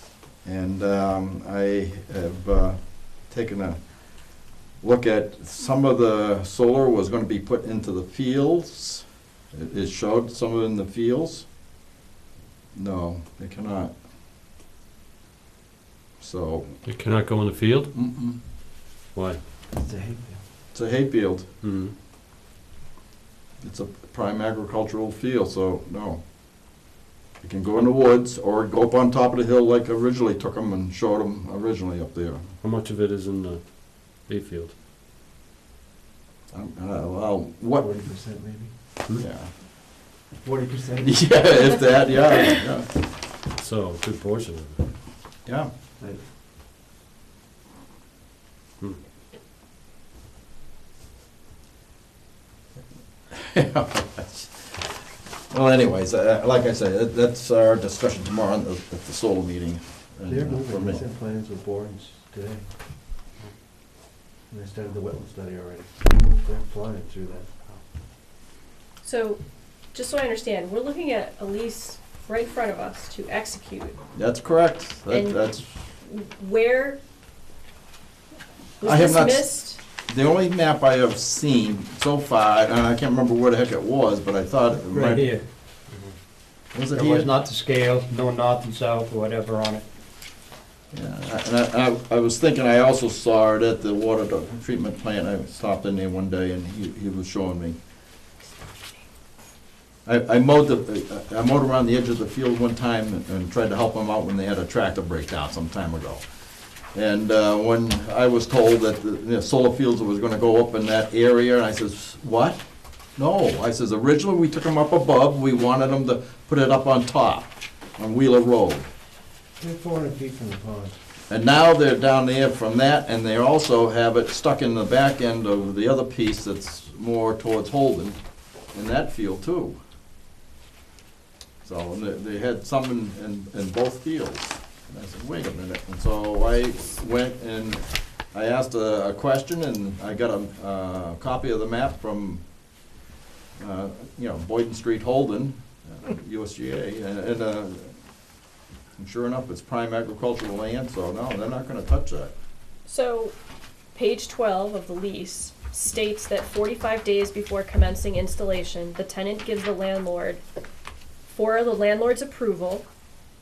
And um, I have uh, taken a look at, some of the solar was going to be put into the fields. It it showed some of it in the fields. No, they cannot. So, You cannot go in the field? mm-mm, Why? it's a hayfield. Hmm. It's a prime agricultural field, so no. You can go in the woods or go up on top of the hill like originally took them and showed them originally up there. How much of it is in the hay field? Um, uh, Well, what, Forty percent maybe? yeah. Forty percent? Yeah, if that, yeah, yeah, So, a good portion of it. yeah. Hmm. Well, anyways, uh, like I say, that- that's our discussion tomorrow at the at the solar meeting. and, Their uh, for movement me. recent plans with borns today. And they started the wetland study already. They're flying through that. So, just so I understand, we're looking at a lease right in front of us to execute. That's correct. That- And- That's, Where? I Was have this not s- missed? the only map I have seen so far, and I can't remember where the heck it was, but I thought it might. Right here. Was it There here? was not the scale, no north and south or whatever on it. Yeah, and I, I- I was thinking, I also saw it at the water do- treatment plant, I stopped in there one day and he, he was showing me. I, I mowed the, I mowed around the edge of the field one time and- and tried to help them out when they had a tractor breakdown some time ago. And, uh, when I was told that the, the solar fields was gonna go up in that area, I says, what? No, I says, originally, we took them up above, we wanted them to put it up on top, on Wheeler Road. They're four hundred feet from the pond. And now they're down there from that, and they also have it stuck in the back end of the other piece that's more towards Holden, in that field too. So, and they, they had some in, in, in both fields. And I said, wait a minute, and so I went and I asked a, a question, and I got a, uh copy of the map from, uh, you know, Boyden Street Holden, uh, USGA, and, and, uh, and sure enough, it's prime agricultural land, so no, they're not gonna touch that. So, page twelve of the lease states that forty-five days before commencing installation, the tenant gives the landlord, for the landlord's approval,